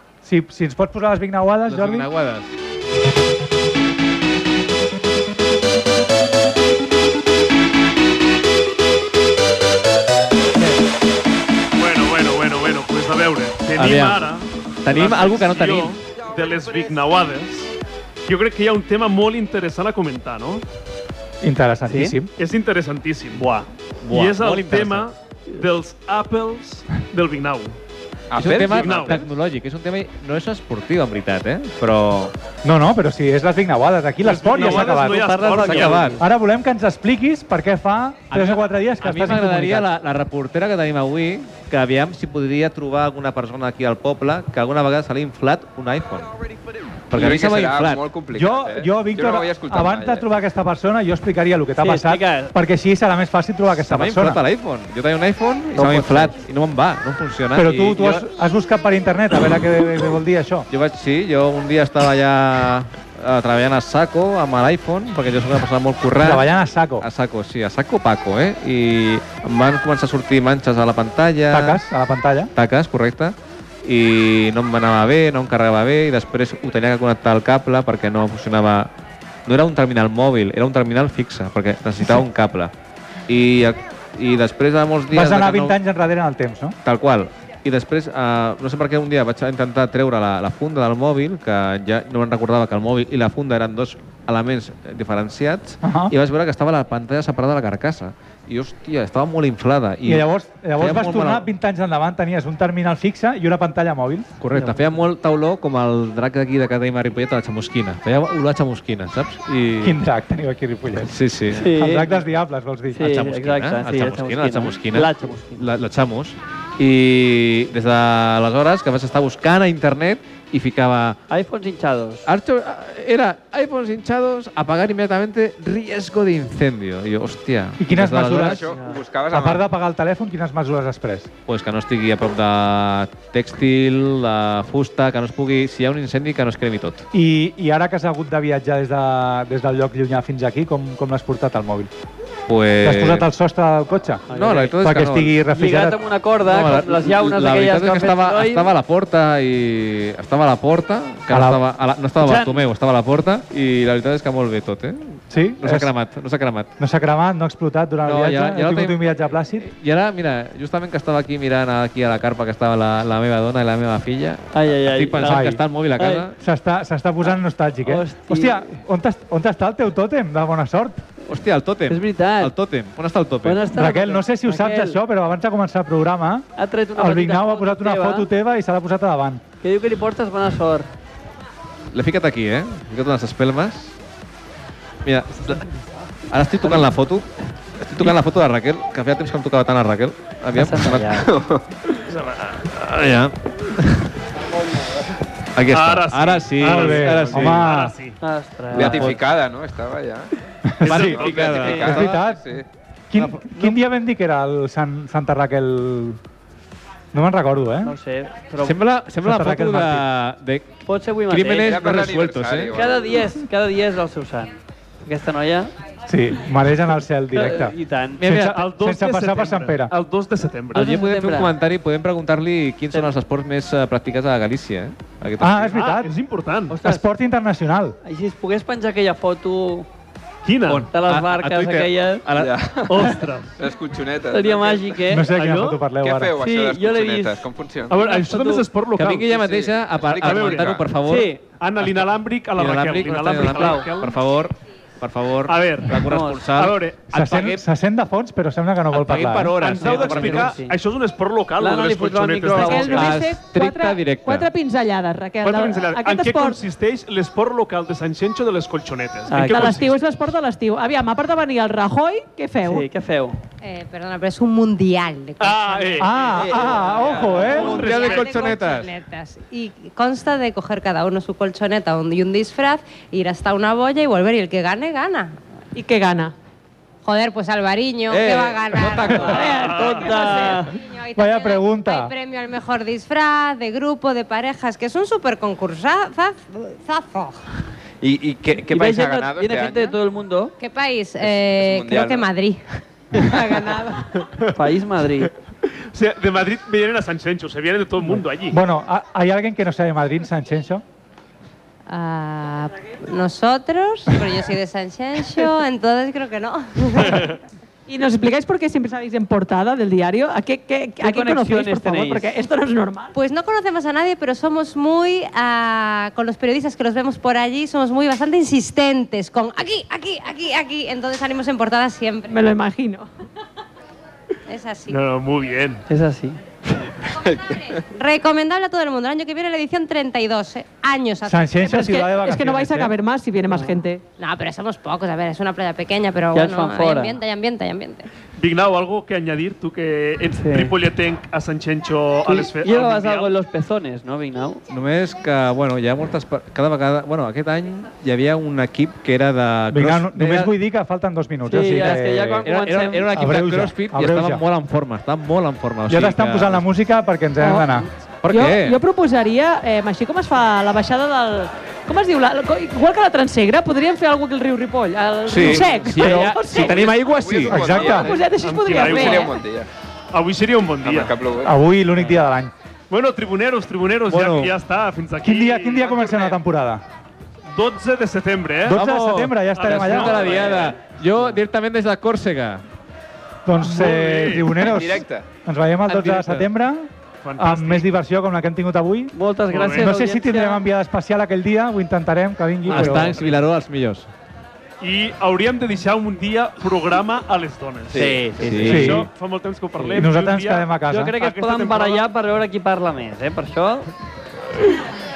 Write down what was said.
Si, si ens pots posar les vignaguades, Les Jordi. vinaguades. Bueno, bueno, bueno, bueno, pues a veure, tenim Aviam. ara... Tenim la algú que no secció tenim. De les Vignauades. Jo crec que hi ha un tema molt interessant a comentar, no? Interessantíssim. És interessantíssim. Buah. Buah, I és el molt tema dels Apples del Vignau. És un tema Vignau. tecnològic, és un tema... No és esportiu, en veritat, eh? Però... No, no, però si és les vignaguades, aquí l'esport ja s'ha vignaguades acabat. no hi ha Tu parles esport, de ja. acabat. Ara volem que ens expliquis per què fa 3 o 4 dies que A mi estàs m'agradaria incomunicat. la, la reportera que tenim avui, que aviam si podria trobar alguna persona aquí al poble que alguna vegada se li ha inflat un iPhone. Perquè a mi crec se que m'ha serà inflat. molt complicat, Jo, eh? jo, Víctor, no ho he escoltat abans de mai, eh? trobar aquesta persona, jo explicaria el que t'ha Sí, passat, explica. perquè així serà més fàcil trobar aquesta Se m'ha inflat persona. l'iPhone. Jo tenia un iPhone i No se pot m'ha inflat. I no me'n va, no funciona. Però I tu, tu jo- has, has buscat per internet a veure què, què vol dir això. Jo vaig, sí, jo un dia estava allà eh, treballant a saco amb l'iPhone, perquè jo soc una persona molt currant. Treballant a saco. A saco, sí, a saco paco, eh? I em van començar a sortir manxes a la pantalla. Taques a la pantalla. Taques, correcte. I no em anava bé, no em carregava bé, i després ho tenia que connectar al cable perquè no funcionava... No era un terminal mòbil, era un terminal fixe, perquè necessitava un cable. I, i després de molts dies... Vas de anar que 20 anys enrere en el temps, no? Tal qual. I després, eh, no sé per què, un dia vaig intentar treure la, la funda del mòbil, que ja no me'n recordava que el mòbil i la funda eren dos elements eh, diferenciats, uh Ahà. -huh. i vaig veure que estava la pantalla separada de la carcassa. I, hòstia, estava molt inflada. I, llavors, llavors feia vas molt tornar mal- 20 anys endavant, tenies un terminal fixe i una pantalla mòbil. Correcte, feia molt tauló com el drac d'aquí de Cadell Maripollet a la xamusquina. Feia olor a xamusquina, saps? I... Quin drac teniu aquí a Ripollet? Sí, sí. Sí. El drac dels diables, vols dir? el Chamusquina, el Chamusquina, el Chamusquina, La la, la Chamus. I des d'aleshores que vaig estar buscant a internet i ficava... iPhones hinchados. Arthur, ah, era iPhones hinchados, apagar inmediatamente, riesgo de incendio. I jo, hòstia... I quines des d'aleshores- mesures? A part d'apagar el telèfon, quines mesures has pres? Pues que no estigui a prop de tèxtil, de fusta, que no es pugui... Si hi ha un incendi, que no es cremi tot. I, I ara que has hagut de viatjar des, de, des del lloc llunyà fins aquí, com, com l'has portat al mòbil? Pues... T'has posat el sostre del cotxe? No, la veritat és Perquè que no. estigui refrigerat. Lligat amb una corda, la- com les llaunes la aquelles veritat que és han que fet estava, soroll. estava a la porta i... Estava a la porta, que A no, la- estava, a la, no estava Jan. Bartomeu, estava a la porta i la veritat és que molt bé tot, eh? Sí? No s'ha és- cremat, no s'ha cremat. No s'ha cremat, no ha explotat durant No, el viatge, ja- ja ha no tingut tenim- un viatge plàcid. I ara, mira, justament que estava aquí mirant aquí a la carpa que estava la, la meva dona i la meva filla, ai, ai, ai, estic pensant que està el mòbil a casa. S'està s'està Ah, posant nostàlgic, eh? Hòstia, on, t'has- on està el teu tòtem de bona sort? Hòstia, el tòtem. És veritat. El tòtem. On està el tòtem? Raquel, no sé si ho saps Raquel. això, però abans de començar el programa, Ha tret una el petita Vignau ha foto posat una teva. foto teva i se l'ha posat a davant. Que diu que li portes bona sort. L'he ficat aquí, eh? He ficat unes espelmes. Mira, la- ara estic tocant la foto. Estic tocant la foto de Raquel, que feia temps que em tocava tant a Raquel. Aviam. Has fallat. Ah, ja. Aquí està. Ara sí. Ara sí. Molt bé. Ara sí. Home. Ara sí. Ostres. Beatificada, no? Estava ja. Beatificada. És veritat. Sí. Quin, quin dia vam dir que era el Sant, Santa Raquel... No me'n recordo, eh? No ho sé, però... Sembla, sembla la Santa foto de, de Pot ser avui mateix. crímenes no resueltos, eh? Cada dia, és, cada dia és el seu sant. Aquesta noia... Sí, mereix anar al cel directe. I tant. Mira, mira, Sense- el dos sense de passar per setembre. Sant Pere. El 2 de setembre. Ah, Allí podem fer un setembre. comentari, podem preguntar-li quins són els esports més eh, practicats a Galícia, eh? Aquest Ah, estiu. és veritat. és important. Esport internacional. I si es pogués penjar aquella foto... Quina? De les barques aquelles... A la... Ostres. Les cotxonetes. Seria màgic, eh? No sé de quina foto parleu Què ara. feu, Sí, això de les jo l'he cotxonetes? vist. Com funciona? A veure, això també és esport local. Que vingui ella mateixa a, par- a Explica-ho. comentar-ho, per favor. Sí. Anna, l'inalàmbric a la Raquel. Inalàmbric, L'inalàmbric a la Raquel. Per favor, per favor. A veure. La corresponsal. A veure, Se sent, se sent de fons, però sembla que no vol parlar. eh? Ens heu d'explicar, això és un esport local, L'Anna no de li les fotrà el cotxonetes. micro a la de boca. les Aquell només barques. té quatre- directe. Quatre pinzellades, Raquel. Quatre de- pinzellades. En Aquest què esport consisteix l'esport local de Sant Xenxo de les colxonetes? Ah, en què de consisteix? l'estiu és l'esport de l'estiu. Aviam, a part de venir el Rajoy, què feu? Sí, què feu? Eh, perdona, pero es un mundial de Ah, colchonetas. eh. Ah, ah, ojo, eh. Mundial de colchonetas. colchonetas. Y consta de coger cada uno su colchoneta un- y un disfraz, ir hasta una boya y volver. Y el que gane, gana. ¿Y qué gana? Joder, pues Alvariño, Eh, ¿qué va a ganar? Tonta. Vaya pregunta. Premio al mejor disfraz, de grupo, de parejas, que es un súper concursazo. I, i què, què Y país ve ha gente- ganado viene este gente de año? todo el mundo. ¿Qué país? Eh, mundial, creo que ¿no? Madrid. ha ganado. País Madrid. O sea, de Madrid vienen a San Xenxo, se vienen de todo el mundo allí. Bueno, ¿ha- ¿hay alguien que no sea de Madrid, Sanchencho? Ah, nosotros, pero yo soy de San Xenxo, entonces creo que no. ¿Y nos explicáis por qué siempre salís en portada del diario? ¿A qué, qué, ¿Qué a qué conocéis, por conexiones favor? tenéis? Porque esto no es normal. Pues no conocemos a nadie, pero somos muy, ah, con los periodistas que los vemos por allí, somos muy bastante insistentes con aquí, aquí, aquí, aquí. Entonces salimos en portada siempre. Me lo imagino. Es así. No, no, muy bien. Es así. Recomendable a todo el mundo. El año que viene la edición 32, eh, años hace. San Xenxo, Pero es, que, ciudad de vacaciones. es que no vais a ¿eh? caber más si viene más gente. No, pero somos pocos. A ver, es una playa pequeña, pero Ya es bueno, hay fanfora. ambiente, hay ambiente, hay ambiente. Vignau, ¿algo que añadir tú que en Sí. Tripolletenc a San Xenxo a les fe- al Llevabas Mundial? algo en los pezones, ¿no, Vignau? Només que, bueno, hi ha moltes... pa- Cada vegada... Bueno, aquest any hi havia un equip que era de... Vinga, cross- no, només era- vull dir que falten dos minuts. Sí, o sigui ja, és que ja quan Era, era, era un equip Abreuja, de crossfit i abreuja. estava molt en forma, estava molt en forma. O Ja sigui t'estan que- posant la música perquè ens hem No. d'anar. Per jo, què? jo proposaria, eh, així com es fa la baixada del... Com es diu? La, co- igual que la Transegra, podríem fer alguna cosa que el riu Ripoll, el riu sec. Si, ja, No si sé. tenim aigua, Avui sí. és un bon Exacte. dia, eh? Pues ja així es Amb podria qui fer. va Seria eh? un bon dia. Avui seria un bon Amb dia. el cap plogut. Avui l'únic dia de l'any. Bueno, tribuneros, tribuneros, Bueno. ja, ja està, fins aquí. Quin dia, quin dia comencem la temporada? 12 de setembre, eh? 12 de setembre, ja estarem Després de allà. la diada. Jo directament des de Còrsega. Doncs, eh, tribuneros, En directe. ens veiem el 12 de directe. setembre amb Fantàstic. més diversió com la que hem tingut avui. Moltes Molt bé. gràcies, No sé si audiència. tindrem enviada especial aquell dia, ho intentarem, que vingui, Els però... tancs Vilaró, els millors. I hauríem de deixar un dia programa a les dones. Sí, sí, sí. Sí. Això fa molt temps que ho parlem. I nosaltres ens I un dia- quedem a casa. Jo crec que es eh? Aquesta poden temporada- barallar per veure qui parla més, eh? Per això...